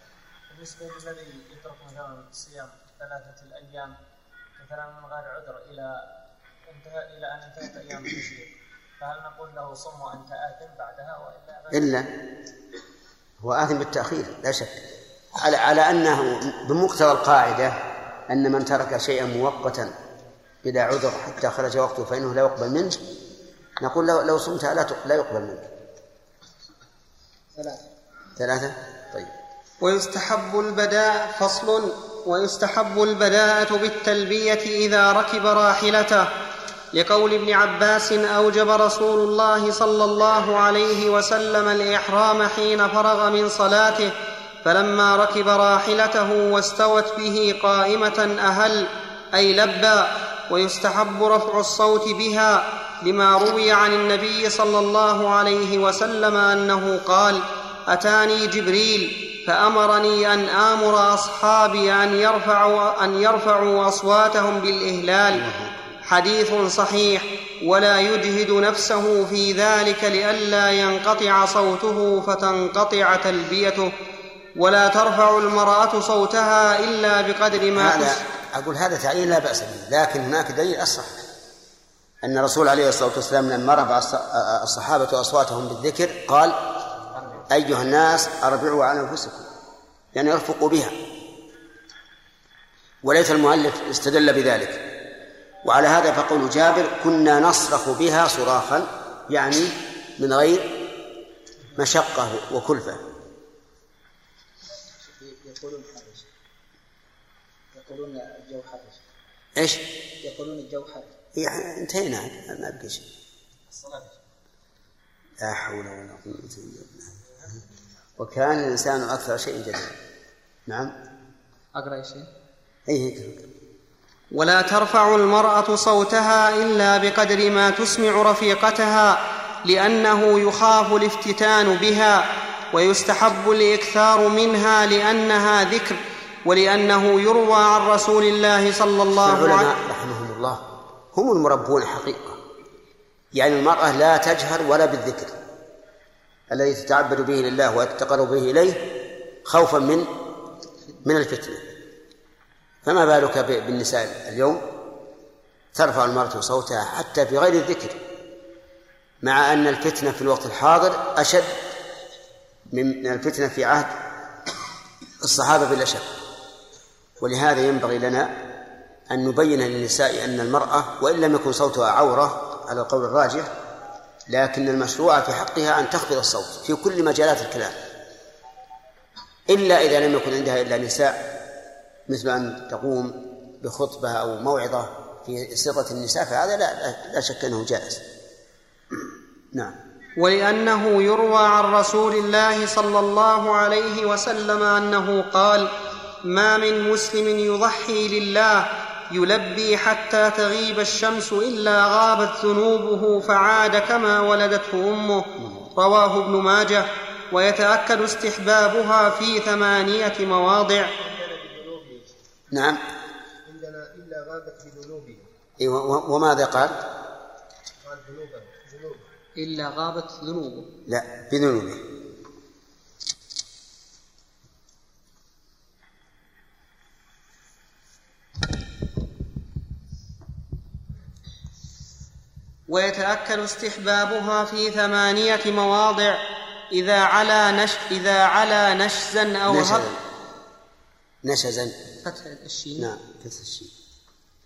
بالنسبة للذي يترك مثلا صيام ثلاثة الأيام مثلا من غير عذر إلى انتهى إلى أن انتهت أيام التشريق فهل نقول له صم وأنت آثم بعدها وإلا إلا هو آثم بالتأخير لا شك. على على أنه بمقتضى القاعدة أن من ترك شيئا مؤقتا بلا عذر حتى خرج وقته فإنه لا يقبل منه نقول لو لو صمتها لا لا يقبل منك. ثلاثة. ثلاثة؟ طيب. ويستحب البداء فصل ويستحب البداءة بالتلبية إذا ركب راحلته. لقول ابن عباس أوجب رسول الله صلى الله عليه وسلم الإحرام حين فرغ من صلاته فلما ركب راحلته واستوت به قائمة أهل أي لبى ويستحب رفع الصوت بها لما روي عن النبي صلى الله عليه وسلم أنه قال أتاني جبريل فأمرني أن آمر أصحابي أن يرفعوا أن يرفعوا أصواتهم بالإهلال. حديث صحيح ولا يجهد نفسه في ذلك لئلا ينقطع صوته فتنقطع تلبيته ولا ترفع المرأة صوتها إلا بقدر ما هذا أقول هذا تعليل لا بأس به لكن هناك دليل أصح. أن الرسول عليه الصلاة والسلام لما رفع الصحابة أصواتهم بالذكر قال أيها الناس أربعوا على أنفسكم يعني ارفقوا بها. وليس المؤلف استدل بذلك. وعلى هذا فقول جابر كنا نصرخ بها صراخا يعني من غير مشقة وكلفة. يقولون يقولون الجو حر إيش؟ يقولون الجو حر يعني انتهينا ما بقي شيء. لا حول ولا قوة إلا بالله. وكان الإنسان أكثر شيء جدلا. نعم. أقرأ شيء. أي هيك. ولا ترفع المرأة صوتها إلا بقدر ما تسمع رفيقتها لأنه يخاف الافتتان بها ويستحب الإكثار منها لأنها ذكر ولأنه يروى عن رسول الله صلى الله عليه وسلم رحمهم الله. هم المربون حقيقة. يعني المرأة لا تجهر ولا بالذكر. الذي تتعبد به لله وتتقرب به إليه خوفا من من الفتنة. فما بالك بالنساء اليوم؟ ترفع المرأة صوتها حتى في غير الذكر مع أن الفتنة في الوقت الحاضر أشد من الفتنة في عهد الصحابة بلا شك. ولهذا ينبغي لنا أن نبين للنساء أن المرأة وإن لم يكن صوتها عورة على القول الراجح لكن المشروع في حقها أن تخفض الصوت في كل مجالات الكلام. إلا إذا لم يكن عندها إلا نساء مثل أن تقوم بخطبة أو موعظة في سرة النساء فهذا لا, لا شك أنه جائز. نعم. ولأنه يروى عن رسول الله صلى الله عليه وسلم أنه قال ما من مسلم يضحي لله يلبي حتى تغيب الشمس إلا غابت ذنوبه فعاد كما ولدته أمه. رواه ابن ماجه. ويتأكد استحبابها في ثمانية مواضع. نعم. عندنا إلا غابت بذنوبه إيه، و- وماذا قال؟ قال ذنوبا إلا غابت ذنوبه. لا بذنوبه. ويتأكد استحبابها في ثمانية مواضع إذا علا نش إذا علا نشزا أو هب نشزا. فتح الشين. نعم كسر الشين.